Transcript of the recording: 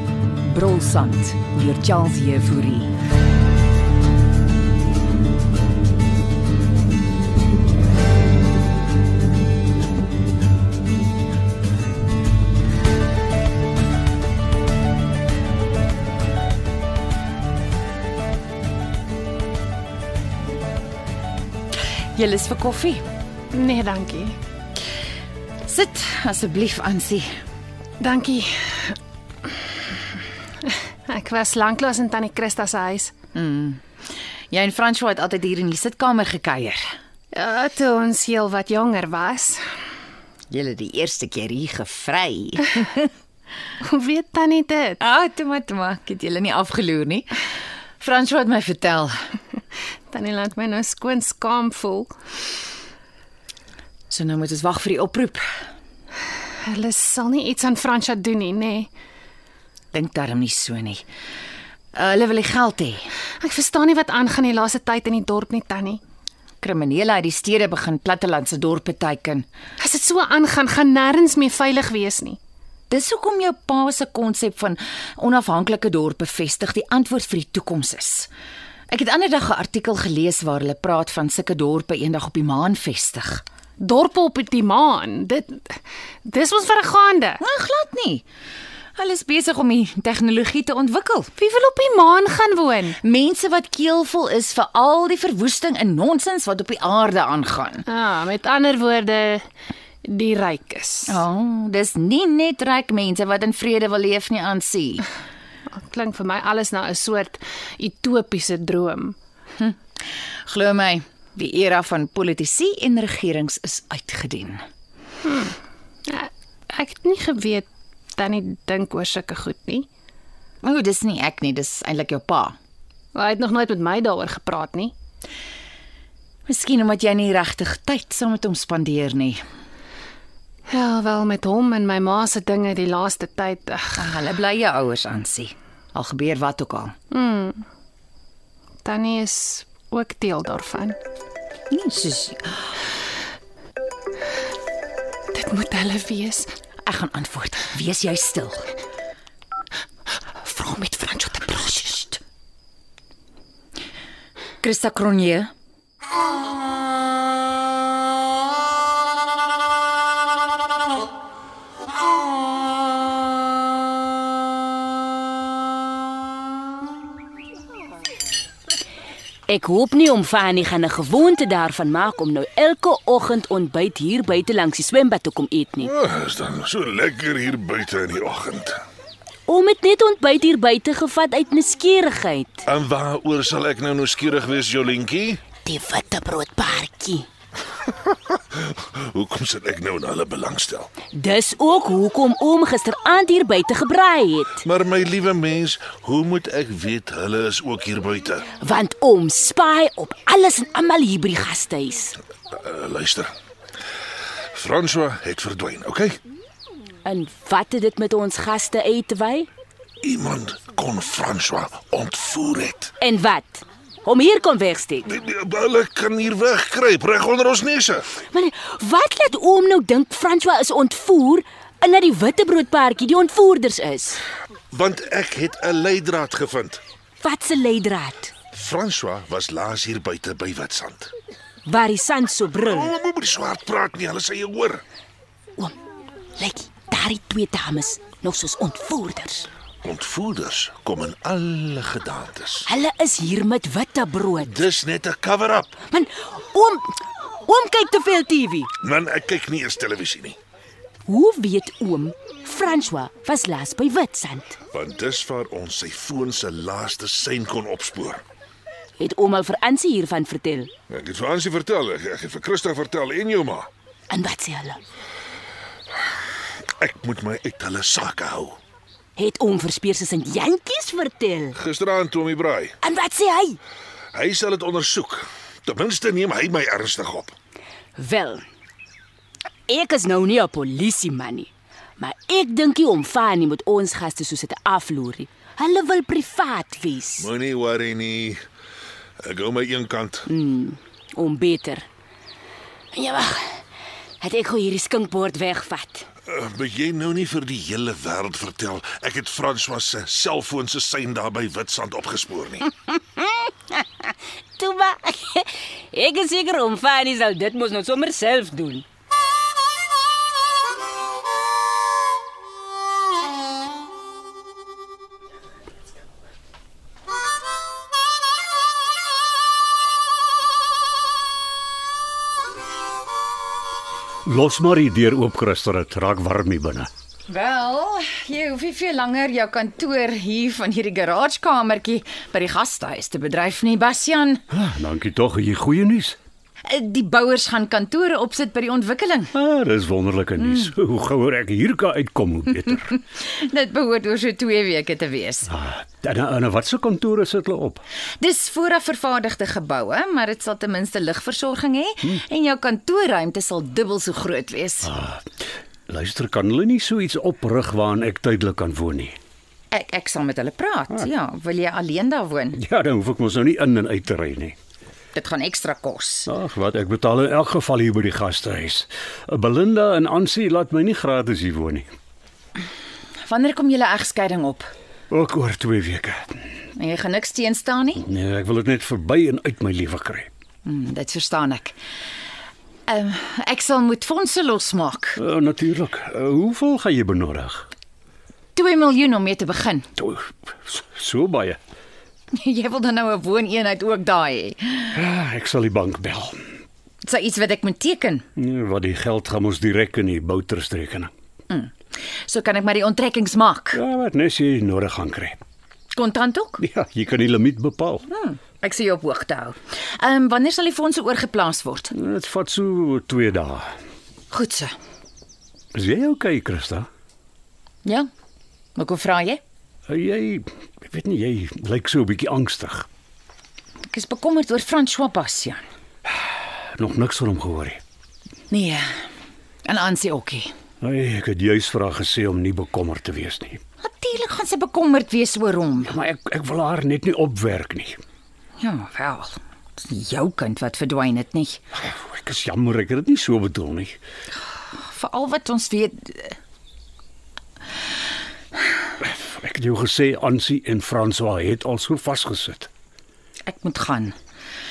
Brolsand deur Charles Euphorie. Jy is vir koffie. Nee, dankie. Sit asseblief aan sy. Dankie. Ek was lanklaas in tannie Christa se huis. Jy en François het altyd hier in die sitkamer gekuier. Ja, toe ons heel wat jonger was. Julle die eerste keer hier gevry. Hoe weet tannie dit? Ah, oh, toe maar toe maar, ek het julle nie afgeloer nie. François het my vertel. Tannie laat my nou skoon skaam voel. So nou moet ons wag vir die oproep. Hulle sal nie iets aan Fransja doen nie, nê? Nee. Dink darm nie so nie. Uh, hulle wil die geld hê. Ek verstaan nie wat aangaan die laaste tyd in die dorp nie, tannie. Kriminele uit die stede begin plattelandse dorpe teiken. As dit so aangaan, gaan nêrens meer veilig wees nie. Dis hoekom jou pa se konsep van onafhanklike dorpe vestig die antwoord vir die toekoms is. Ek het ander dag 'n artikel gelees waar hulle praat van sulke dorpe eendag op die maan vestig. Dorpe op die maan, dit dis ons vergaande. Nou glad nie. Hulle is besig om die tegnologie te ontwikkel. Wie wil op die maan gaan woon? Mense wat keelvol is vir al die verwoesting en nonsens wat op die aarde aangaan. Ah, met ander woorde die rykes. Ja, oh, dis nie net ryk mense wat in vrede wil leef nie aan sien. Klink vir my alles na 'n soort utopiese droom. Glo my, die era van politici en regerings is uitgedien. Ja, Ek het nie geweet tannie dink oor sulke goed nie. O, dis nie ek nie, dis eintlik jou pa. Hy het nog nooit met my daaroor gepraat nie. Miskien omdat jy nie regtig tyd saam met hom spandeer nie. Ja, wel met hom en my ma se dinge die laaste tyd. Ag, Ag, hulle bly jou ouers aan sien. Al gebeur wat ook al. tannie is ook deel daarvan. Nee, soos Dit moet hulle wees. ek gaan antwoord. Wees jy stil. Vra Nou met Fransjo te praat. Sst. Christa Cronje. Ek hoop nie om Fanny gaan 'n gewoonte daarvan maak om nou elke oggend ontbyt hier buite langs die swembad te kom eet nie. Oh, is dan so lekker hier buite in die oggend. Om dit net ontbyt hier buite gevat uit nuuskierigheid. En waaroor sal ek nou nuuskierig wees, Jolentjie? Die witbroodpaartjie. Hoekom sit ek nou in hulle belangstel? Dis ook hoekom oom gisteraand hier buite gebraai het, Maar my liewe mens, hoe moet ek weet hulle is ook hier buite? want oom spy op alles en almal hier by die gastehuis. Uh, luister. François het verdwyn, okay? En wat het dit met ons gaste uit te wy? Iemand kon François ontvoer het. En wat? Om hier kom wegsteek. Die- die- Hulle kan hier wegkruip reg onder ons neuse. Maar nee, wat laat oom nou dink François is ontvoer en dat die witbroodpaartjie die ontvoerders is? Want ek het 'n leidraad gevind. Wat se leidraad? François was laas hier buite by Witstrand. Waar die sand so brul. Oom, moenie swart praat nie, hulle sê jy hoor. Oom, lyk daai twee dames nog soos ontvoerders. Ontvoerders kom in alle gedaantes. Hulle is hier met witte brood. Dis net 'n cover-up. Man, oom, oom kyk te veel TV. Man, ek kyk nie eens televisie nie. Hoe weet oom François was laas by Witstrand? Want dis waar ons sy foon se laaste sein kon opspoor. Het oom al vir Ansie hiervan vertel? Ek het vir Ansie vertel, ek, ek het vir Christa vertel en jou ma. En wat sê hulle? Ek moet my uit hulle sakke hou. Het oom verspeers se jantjies vertel? Gisteraand Tommy Braai, En wat sê hy? hy sal dit ondersoek. Ten minste neem hy my ernstig op. Wel. Ek is nou nie 'n polisieman nie, Maar ek dink nie om Fanny met ons gaste soos dit afloer nie. Hulle wil privaat wees. Moenie worry nie. Ek hou my een kant. Om beter. Ja wag. Het ek gou hierdie skinkbord wegvat. Uh, Moet jy nou nie vir die hele wêreld vertel ek het François se selfoon se sein daar by Witstrand opgespoor nie. Toe maar. ek is seker om Fanny sal dit mos nou sommer self doen. Los maar die deur oop, Christel, dit raak warm hier binne. Wel, jy hoef nie veel langer jou kantoor hier van hierdie garagekamertjie by die gastehuis te bedryf nie, Bastian. Ah, dankie tog, hier goeie nuus. Eh, Die bouers gaan kantore opsit by die ontwikkeling. Ah, dis wonderlike nuus. Mm. Hoe gouer ek hier kan uitkom, hoe beter. Dit behoort oor so 2 weke te wees. ah, en en wat se kantore sit hulle op? Dis vooraf vervaardigde geboue, maar dit sal ten minste ligversorging hê en jou kantoorruimte sal dubbel so groot wees. Ah, luister, kan hulle nie so iets oprig waarin ek tydelik kan woon nie? Ek ek sal met hulle praat. Ja, wil jy alleen daar woon? Ja, dan hoef ek mos nou nie in en uit te ry nie. Dit gaan ekstra kos. Ag, wat ek betaal in elk geval hier by die gastehuis. Eh, Belinda en Ansie laat my nie gratis hier woon nie. Wanneer kom julle egskeiding op? Ook oor 2 weke. En jy gaan niks teenstaan nie? Nee, ek wil dit net verby en uit my lewe kry. Hm, dit verstaan ek. Ehm um, ek sal moet fondse losmaak. Uh, Natuurlik. Uh, hoeveel gaan jy benodig? 2 miljoen om mee te begin. O, so- So baie. jy wil dan nou 'n wooneenheid ook daai hê. Ah, Ek sal die bank bel. Dit is iets wat ek moet teken. Nee, Wat die geld gaan ons direk in die bouterstrekening. So kan ek maar die onttrekkings maak. Ja, wat nes jy nodig gaan kry. Kontant ook? Ja, jy kan die limiet bepaal. Hmm, ek sal jou op hoogte hou. Ehm um, wanneer sal die fondse oorgeplaas word? Dit vat so 2 dae. Goed so. Is jy okay, Christa? Ja. Maar kom vra jy? Jy ek weet nie jy lyk so 'n bietjie angstig. Ek is bekommerd oor François Bastian. Nog niks van hom gehoor nie. Nee. En Ansie ookie. Hey, ek het juis vir haar gesê om nie bekommerd te wees nie. Natuurlik gaan sy bekommerd wees oor hom. Maar ek ek wil haar net nie opwerk nie. Ja, wel. Dis nie jou kind wat verdwyn het nie. Ek is jammer ek het dit nie so bedoel nie. Veral wat ons weet Ek het jou gesê Ansie en François het al so vasgesit. ek moet gaan.